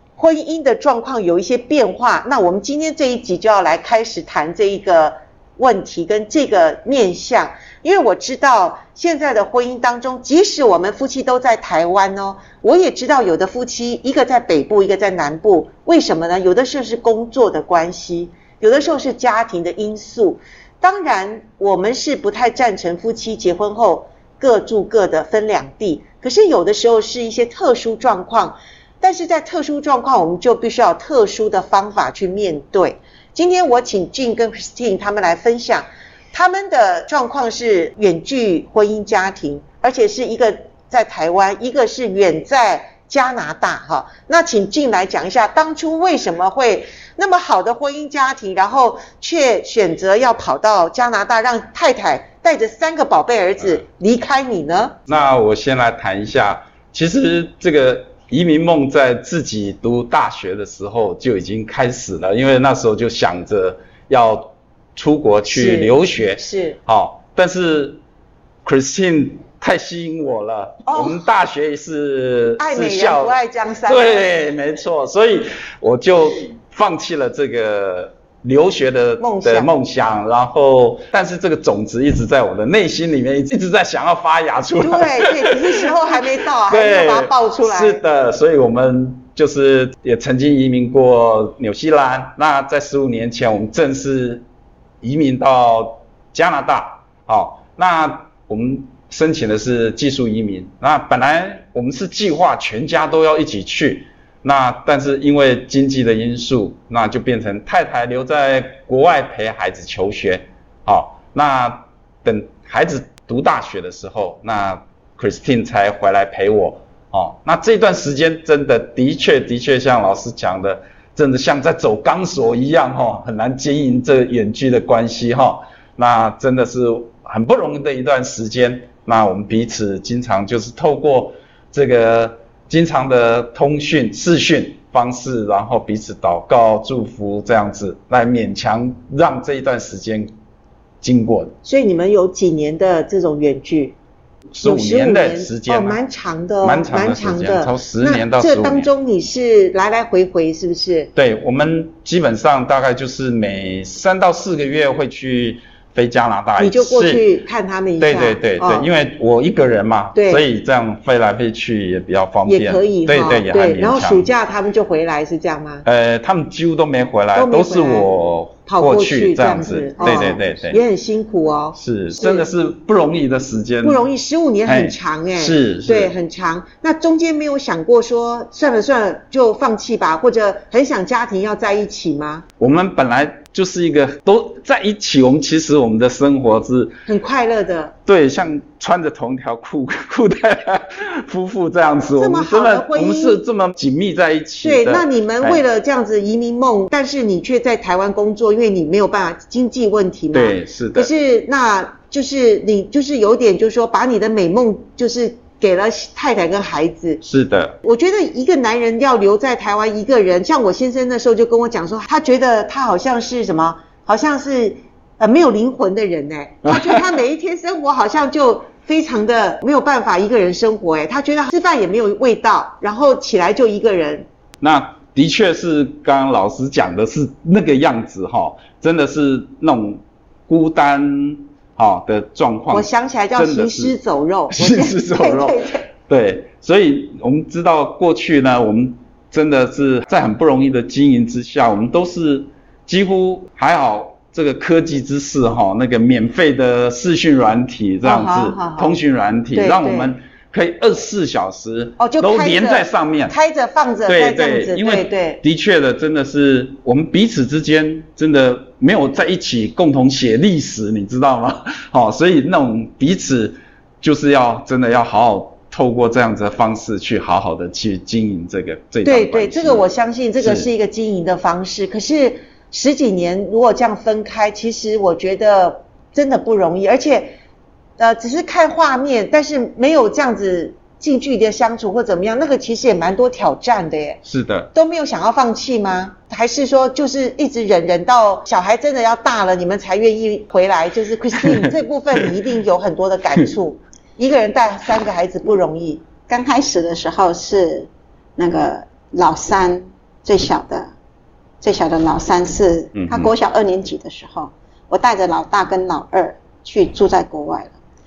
婚姻的状况有一些变化。那我们今天这一集就要来开始谈这一个问题跟这个面向，因为我知道现在的婚姻当中，即使我们夫妻都在台湾哦，我也知道有的夫妻一个在北部，一个在南部，为什么呢？有的时候是工作的关系，有的时候是家庭的因素。当然，我们是不太赞成夫妻结婚后各住各的分两地。可是有的时候是一些特殊状况，但是在特殊状况，我们就必须要有特殊的方法去面对。今天我请 Jin 跟 Christine 他们来分享，他们的状况是远距婚姻家庭，而且是一个在台湾，一个是远在加拿大哈。那请 Jin 来讲一下，当初为什么会？那么好的婚姻家庭，然后却选择要跑到加拿大，让太太带着三个宝贝儿子离开你呢？那我先来谈一下，其实这个移民梦在自己读大学的时候就已经开始了，因为那时候就想着要出国去是留学。是好、但是 Christine 太吸引我了，哦我们大学是爱美是人校不爱江山。对，没错，所以我就放弃了这个留学的梦想的梦想，然后但是这个种子一直在我的内心里面，一直在想要发芽出对来。对，只是时候还没到啊，还没有把它爆出来。是的，所以我们就是也曾经移民过纽西兰，那在十五年前我们正式移民到加拿大。好、那我们申请的是技术移民，那本来我们是计划全家都要一起去。那但是因为经济的因素，那就变成太太留在国外陪孩子求学，好、那等孩子读大学的时候，那 Christine 才回来陪我。哦，那这段时间真的的确的确像老师讲的，真的像在走钢索一样哈、哦，很难经营这远距的关系哈、哦。那真的是很不容易的一段时间。那我们彼此经常就是透过这个经常的通讯、视讯方式，然后彼此祷告、祝福这样子，来勉强让这一段时间经过所以你们有几年的这种远距？十五有15年的时间哦，嘛、蛮长的哦，蛮长的蛮长时间的，从10年到那15这当中你是来来回回，是不是？对我们基本上大概就是每三到四个月会去飞加拿大一次，你就过去看他们一下。对对对对，哦因为我一个人嘛，对所以这样飞来飞去也比较方便，也可以对哈对，也还勉强。然后暑假他们就回来，是这样吗？呃，他们几乎都没回来，都没回来是我跑过去去这这样样子子，，对哦对对对，也很辛苦哦，是是真的是不容易的时间，不容易，十五年哎很长哎，是是对，很长。那中间没有想过说算了算了就放弃吧，或者很想家庭要在一起吗？我们本来就是一个都在一起，我们其实我们的生活是很快乐的，对，像穿着同一条裤 裤带的夫妇这样子，我这么们好真的的我婚姻们是这么紧密在一起对。的那你们哎为了这样子移民梦，但是你却在台湾工作，因为你没有办法经济问题嘛。。对是可的，是那就是你就是有点就是说把你的美梦就是给了太太跟孩子。是的，我觉得一个男人要留在台湾一个人，像我先生那时候就跟我讲说，他觉得他好像是什么，好像是呃没有灵魂的人 哎、他觉得他每一天生活好像就非常的没有办法一个人生活哎、他觉得吃饭也没有味道，然后起来就一个人，那的确是刚刚老师讲的是那个样子哈、真的是那种孤单哈、的状况。我想起来叫真行的是尸走肉，我行尸走 肉对对对对，所以我们知道过去呢，我们真的是在很不容易的经营之下，我们都是几乎还好。这个科技之士哈、那个免费的视讯软体这啊样哈子啊哈通讯软体，对让我对们可以二十四小时哦就都开连着在上面，开着放着对再这样对，子，因对为对，的确的，真的是我们彼此之间真的没有在一起共同写历史，你知道吗？ 好、所以那种彼此就是要真的要好好透过这样子的方式去好好的去经营这个这段对关对，系这个我相信，这个是是一个经营的方式。可是十几年如果这样分开，其实我觉得真的不容易，而且呃，只是看画面，但是没有这样子近距离的相处或怎么样，那个其实也蛮多挑战的耶。是的，都没有想要放弃吗？还是说就是一直忍忍到小孩真的要大了，你们才愿意回来？就是 Christine 这部分，你一定有很多的感触。一个人带三个孩子不容易，刚开始的时候是那个老三最小的，最小的老三是嗯哼他国小二年级的时候，我带着老大跟老二去住在国外了。